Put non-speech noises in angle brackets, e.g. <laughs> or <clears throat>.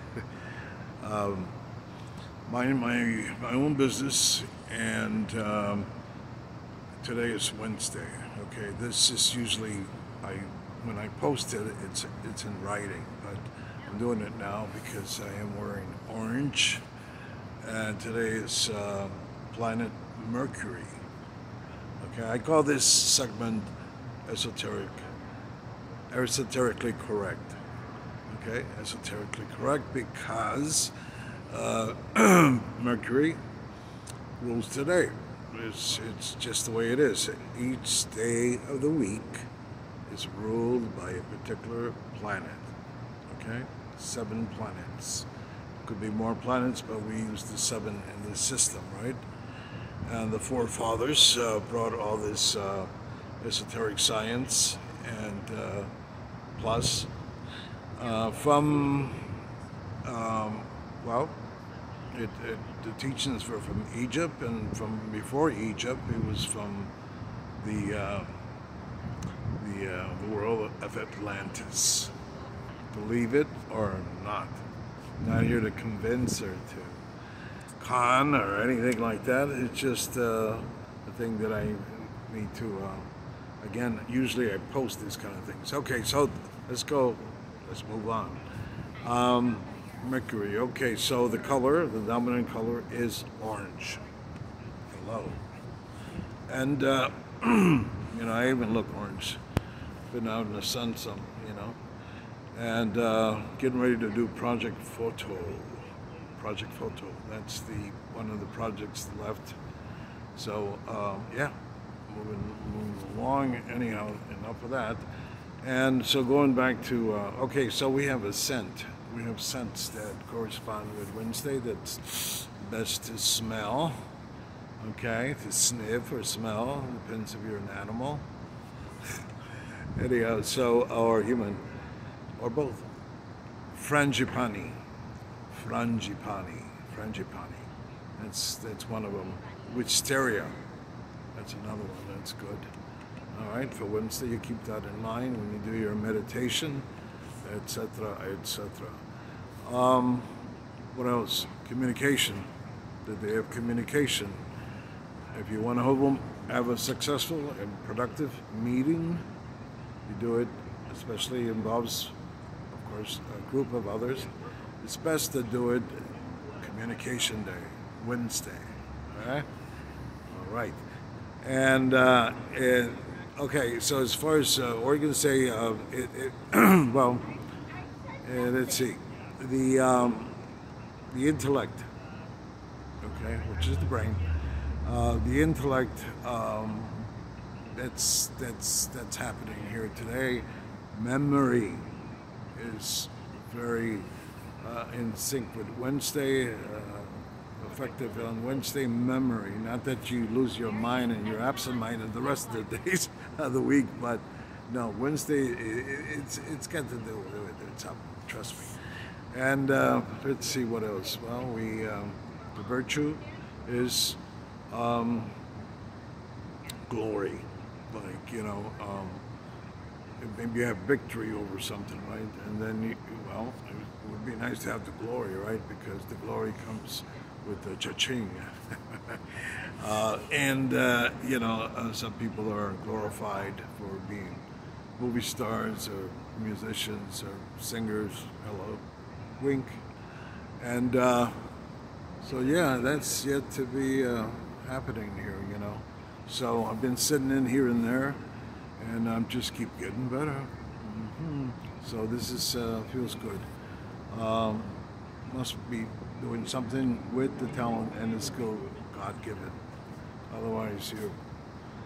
<laughs> um, minding my, my own business, and um, today is Wednesday. Okay, this is usually I when I post it, it's it's in writing, but I'm doing it now because I am wearing orange, and today is uh, planet Mercury. Okay, I call this segment esoteric, esoterically correct. Okay, esoterically correct because uh, <clears throat> Mercury rules today. It's, it's just the way it is. Each day of the week is ruled by a particular planet. Okay, seven planets. Could be more planets, but we use the seven in the system, right? And the forefathers uh, brought all this uh, esoteric science and uh, plus uh, from um, well it, it, the teachings were from Egypt and from before Egypt it was from the uh, the, uh, the world of Atlantis. Believe it or not. Not here to convince or to con or anything like that. It's just uh, a thing that I need to, uh, again, usually I post these kind of things. Okay, so let's go, let's move on. Um, Mercury, okay, so the color, the dominant color is orange. Hello. And, uh, <clears throat> you know, I even look orange. Been out in the sun some, you know. And uh, getting ready to do Project Photo. Project Photo. That's the one of the projects left. So um, yeah, moving, moving along. Anyhow, enough of that. And so going back to uh, okay, so we have a scent. We have scents that correspond with Wednesday. That's best to smell. Okay, to sniff or smell depends if you're an animal. <laughs> Anyhow, so or human, or both. Frangipani frangipani, frangipani. That's that's one of them. Wisteria, that's another one. That's good. All right, for Wednesday, you keep that in mind when you do your meditation, etc., etc. Um, what else? Communication. The day of communication. If you want to have a successful and productive meeting, you do it, especially involves, of course, a group of others it's best to do it Communication Day, Wednesday. All right? All right. And, uh, okay, so as far as uh, Oregon say, uh, it, it <clears throat> well, uh, let's see, the um, the intellect, okay, which is the brain, uh, the intellect, um, that's that's that's happening here today. Memory is very uh, in sync with Wednesday, uh, effective on Wednesday memory. Not that you lose your mind and you're absent minded the rest of the <laughs> days of the week, but no, Wednesday, it, it's, it's got to do with it. It's up, trust me. And uh, let's see what else. Well, we, um, the virtue is um, glory. Like, you know, um, maybe you have victory over something, right? And then, you, well, it would be nice to have the glory, right? Because the glory comes with the cha-ching. <laughs> uh, and, uh, you know, uh, some people are glorified for being movie stars or musicians or singers. Hello, wink. And uh, so, yeah, that's yet to be uh, happening here, you know. So I've been sitting in here and there and I'm just keep getting better. Mm -hmm. So this is uh, feels good. Um, must be doing something with the talent and the skill God given. Otherwise, you